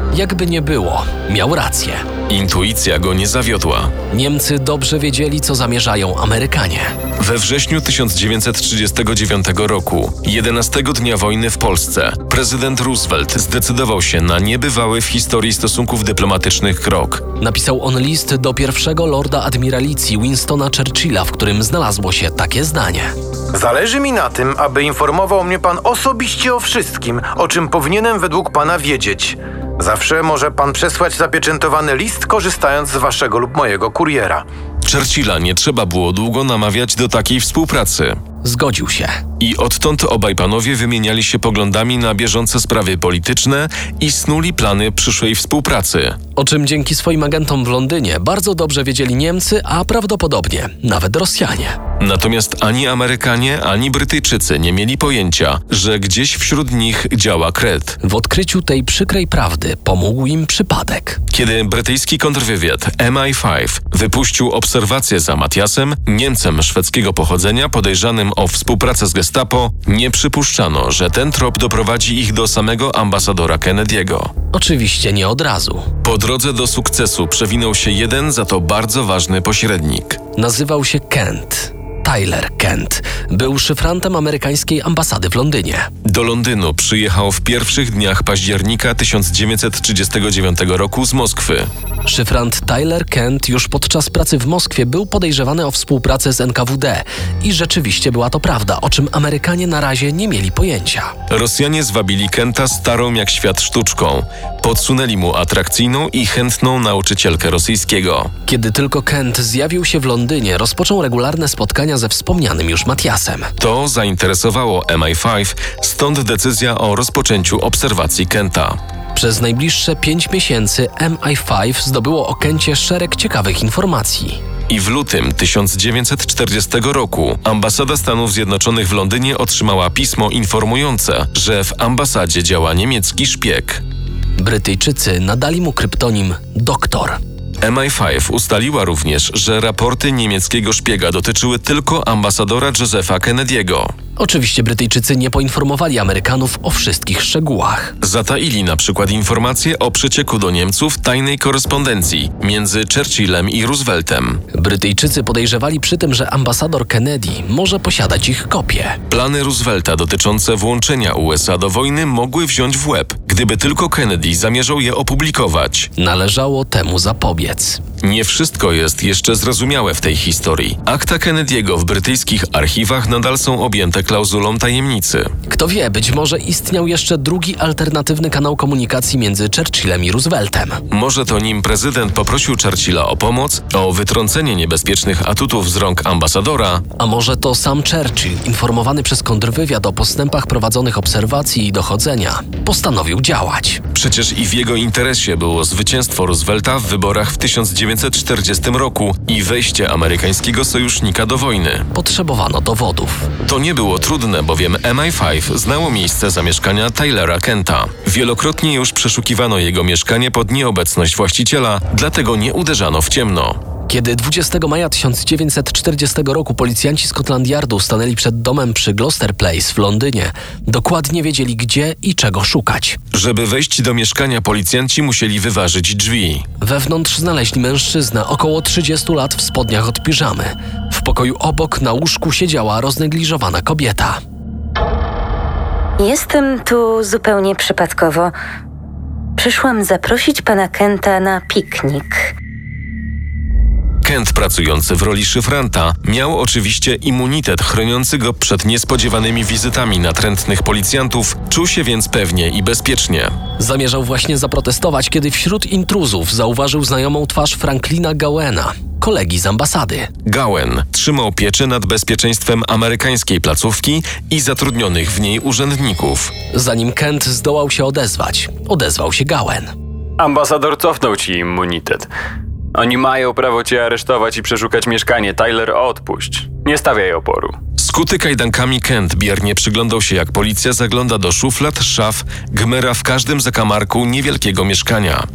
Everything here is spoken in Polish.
Jakby nie było, miał rację. Intuicja go nie zawiodła. Niemcy dobrze wiedzieli, co zamierzają Amerykanie. We wrześniu 1939 roku, 11 dnia wojny w Polsce, prezydent Roosevelt zdecydował się na niebywały w historii stosunków dyplomatycznych krok. Napisał on list do pierwszego lorda admiralicji Winstona Churchilla, w którym znalazło się takie zdanie. Zależy mi na tym, aby informował mnie pan osobiście o wszystkim, o czym powinienem według pana wiedzieć. Zawsze może pan przesłać zapieczętowany list, korzystając z waszego lub mojego kuriera. Churchilla nie trzeba było długo namawiać do takiej współpracy. Zgodził się. I odtąd obaj panowie wymieniali się poglądami na bieżące sprawy polityczne i snuli plany przyszłej współpracy. O czym dzięki swoim agentom w Londynie bardzo dobrze wiedzieli Niemcy, a prawdopodobnie nawet Rosjanie. Natomiast ani Amerykanie, ani Brytyjczycy nie mieli pojęcia, że gdzieś wśród nich działa kret. W odkryciu tej przykrej prawdy pomógł im przypadek. Kiedy brytyjski kontrwywiad MI5 wypuścił obserwację za Matiasem, Niemcem szwedzkiego pochodzenia podejrzanym o współpracę z Gestapo, nie przypuszczano, że ten trop doprowadzi ich do samego ambasadora Kennedy'ego. Oczywiście nie od razu. Po drodze do sukcesu przewinął się jeden za to bardzo ważny pośrednik. Nazywał się Kent. Tyler Kent. Był szyfrantem amerykańskiej ambasady w Londynie. Do Londynu przyjechał w pierwszych dniach października 1939 roku z Moskwy. Szyfrant Tyler Kent już podczas pracy w Moskwie był podejrzewany o współpracę z NKWD i rzeczywiście była to prawda, o czym Amerykanie na razie nie mieli pojęcia. Rosjanie zwabili Kenta starą jak świat sztuczką. Podsunęli mu atrakcyjną i chętną nauczycielkę rosyjskiego. Kiedy tylko Kent zjawił się w Londynie, rozpoczął regularne spotkania ze wspomnianym już Matiasem. To zainteresowało MI5, stąd decyzja o rozpoczęciu obserwacji Kenta. Przez najbliższe pięć miesięcy MI5 zdobyło o Kencie szereg ciekawych informacji. I w lutym 1940 roku ambasada Stanów Zjednoczonych w Londynie otrzymała pismo informujące, że w ambasadzie działa niemiecki szpieg. Brytyjczycy nadali mu kryptonim Doktor. MI5 ustaliła również, że raporty niemieckiego szpiega dotyczyły tylko ambasadora Josefa Kennedy'ego. Oczywiście Brytyjczycy nie poinformowali Amerykanów o wszystkich szczegółach. Zataili na przykład informacje o przecieku do Niemców tajnej korespondencji między Churchillem i Rooseveltem. Brytyjczycy podejrzewali przy tym, że ambasador Kennedy może posiadać ich kopię. Plany Roosevelta dotyczące włączenia USA do wojny mogły wziąć w łeb, gdyby tylko Kennedy zamierzał je opublikować. Należało temu zapobiec. Nie wszystko jest jeszcze zrozumiałe w tej historii. Akta Kennedy'ego w brytyjskich archiwach nadal są objęte klauzulą tajemnicy. Kto wie, być może istniał jeszcze drugi alternatywny kanał komunikacji między Churchillem i Rooseveltem. Może to nim prezydent poprosił Churchilla o pomoc, o wytrącenie niebezpiecznych atutów z rąk ambasadora, A może to sam Churchill, informowany przez kontrwywiad o postępach prowadzonych obserwacji i dochodzenia, postanowił działać. Przecież i w jego interesie było zwycięstwo Roosevelta w wyborach w 1940 roku i wejście amerykańskiego sojusznika do wojny. Potrzebowano dowodów. To nie było trudne, bowiem MI5 znało miejsce zamieszkania Tylera Kenta. Wielokrotnie już przeszukiwano jego mieszkanie pod nieobecność właściciela, dlatego nie uderzano w ciemno. Kiedy 20 maja 1940 roku policjanci Scotland Yardu stanęli przed domem przy Gloucester Place w Londynie, dokładnie wiedzieli gdzie i czego szukać. Żeby wejść do mieszkania, policjanci musieli wyważyć drzwi. Wewnątrz znaleźli mężczyznę około 30 lat w spodniach od piżamy. W pokoju obok na łóżku siedziała roznegliżowana kobieta. Jestem tu zupełnie przypadkowo. Przyszłam zaprosić pana Kenta na piknik. Kent pracujący w roli szyfranta miał oczywiście immunitet chroniący go przed niespodziewanymi wizytami natrętnych policjantów, czuł się więc pewnie i bezpiecznie. Zamierzał właśnie zaprotestować, kiedy wśród intruzów zauważył znajomą twarz Franklina Gowena, kolegi z ambasady. Gowen trzymał pieczę nad bezpieczeństwem amerykańskiej placówki i zatrudnionych w niej urzędników. Zanim Kent zdołał się odezwać, odezwał się Gowen. Ambasador cofnął ci immunitet. Oni mają prawo cię aresztować i przeszukać mieszkanie. Tyler, odpuść. Nie stawiaj oporu. Skuty kajdankami Kent biernie przyglądał się, jak policja zagląda do szuflad, szaf, gmyra w każdym zakamarku niewielkiego mieszkania.